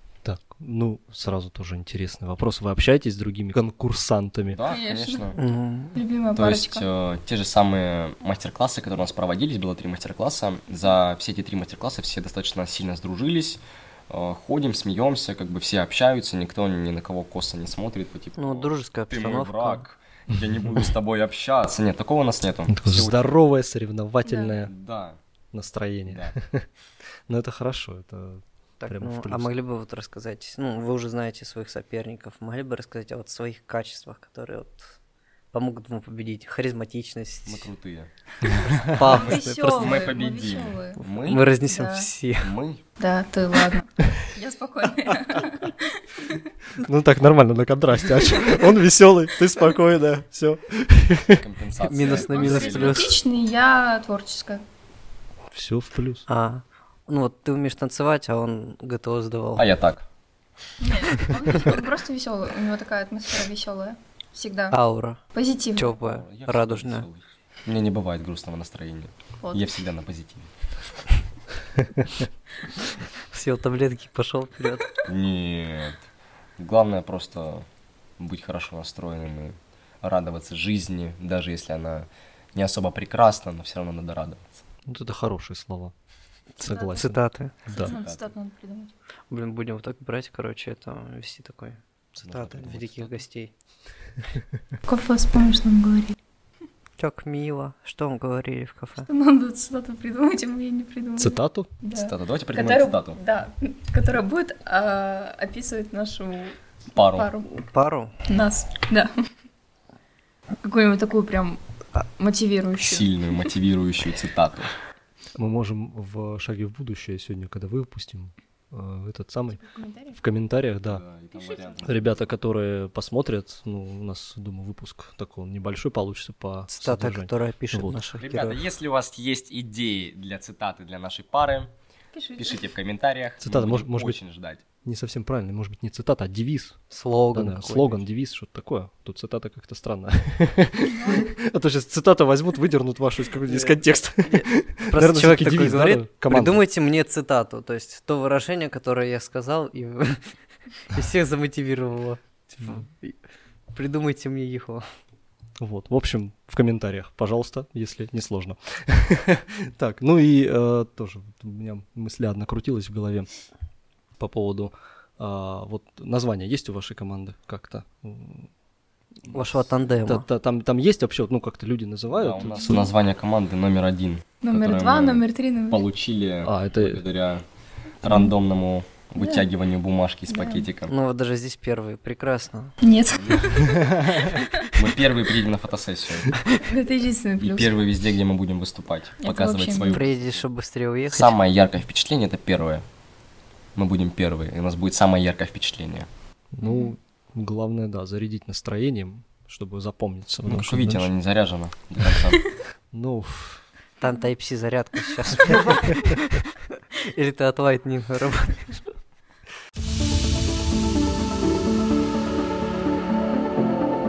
Так, ну, сразу тоже интересный вопрос. Вы общаетесь с другими конкурсантами? Да, Конечно. конечно. Ну, Любимая То есть парочка. э, те же самые мастер-классы, которые у нас проводились, было три мастер-класса. За все эти три мастер-класса все достаточно сильно сдружились. Э, ходим, смеемся, как бы все общаются, никто ни на кого косо не смотрит. По типу, Ну, дружеская ты мой обстановка. враг, я не буду с тобой общаться. Нет, такого у нас нету. Ну, такое Все Здоровое очень- соревновательное Да, настроение. да. Ну, это хорошо, это... Так, Прямо в ну, а плюс. могли бы вот рассказать, ну, вы уже знаете своих соперников, могли бы рассказать о вот своих качествах, которые вот помогут вам победить? Мы Харизматичность, крутые. Мы пафос. веселые, э, просто мы мы победили. веселые. Мы, Мы разнесем Да. всех. мы Да, ты ладно. Я спокойная. Ну, так нормально, на контрасте. а чё? Он веселый, ты спокойная, все. компенсация. Минус на от минус зрителей. плюс. Симпатичный, я творческая. Все в плюс. А, ну вот ты умеешь танцевать, а он ГТО сдавал. А я так. Нет, он- он просто веселый. У него такая атмосфера веселая. А, Всегда. Аура, Позитивная. Ну, Я теплая, всегда радужная. веселый. У меня не бывает грустного настроения. Вот. Я всегда на позитиве. Съел таблетки, пошел вперед. Нет. Главное просто быть хорошо настроенным и радоваться жизни, даже если она не особо прекрасна, но все равно надо радоваться. Вот это хорошие слова. Согласен. Цитаты. Да. Надо цитату надо придумать. Блин, будем вот так брать, короче, это вести такой цитаты придумать великих цитаты. гостей. Кофе вспомнишь, нам говорили. Как мило, что вам говорили в кафе? Надо цитату придумать, а мы ее не придумали. Цитату? Да. Цитата. Давайте придумаем Которая- цитату. Да, которая будет а, описывать нашу Пару. пару. Пару? Нас, да. Какую-нибудь такую прям мотивирующую. Сильную, мотивирующую цитату. Мы можем в «Шаге в будущее» сегодня, когда выпустим э, этот самый, в комментариях, да, и там варианты. Ребята, которые посмотрят, ну, у нас, думаю, выпуск такой он небольшой получится по Цитата, содержанию. которая пишет Вот. наших Ребята, героев. если у вас есть идеи для цитаты для нашей пары, Пишите. Пишите в комментариях. Цитата, Мы может- будем может быть. очень ждать. Не совсем правильно, может быть, не цитата, а девиз. Слоган. Да-да, какой-нибудь. слоган, девиз, что-то такое. Тут цитата как-то странно. А то сейчас цитату возьмут, выдернут вашу из какого-нибудь- из контекста. Просто Наверное, человек всё-таки такой девиз говорит, надо командой. придумайте мне цитату, то есть то выражение, которое я сказал, и, и всех замотивировало. Типа, и- придумайте мне его. Вот, в общем, в комментариях, пожалуйста, если не сложно. Так, ну и э, тоже вот у меня мысля одна крутилась в голове по поводу а, вот названия есть у вашей команды как-то? М, Вашего та- тандема. та- Там там есть вообще, ну как-то люди называют? Да, у нас Суть- название команды номер один Номер Которое два, мы номер три, номер... получили А, это... благодаря рандомному вытягиванию бумажки из Да. пакетика. Ну вот даже здесь первый. Прекрасно. Нет, Мы первые приедем на фотосессию. это единственный И плюс. первые везде, где мы будем выступать. Это Показывать вообще свою... Приедешь, чтобы быстрее уехать. Самое яркое впечатление — это первое. Мы будем первые, и у нас будет самое яркое впечатление. Ну, главное, да, зарядить настроением, чтобы запомниться. Ну, потому как что видите, дальше- она не заряжена до конца. Ну, ф- Там Type-C зарядка сейчас. Или ты от Lightning работаешь.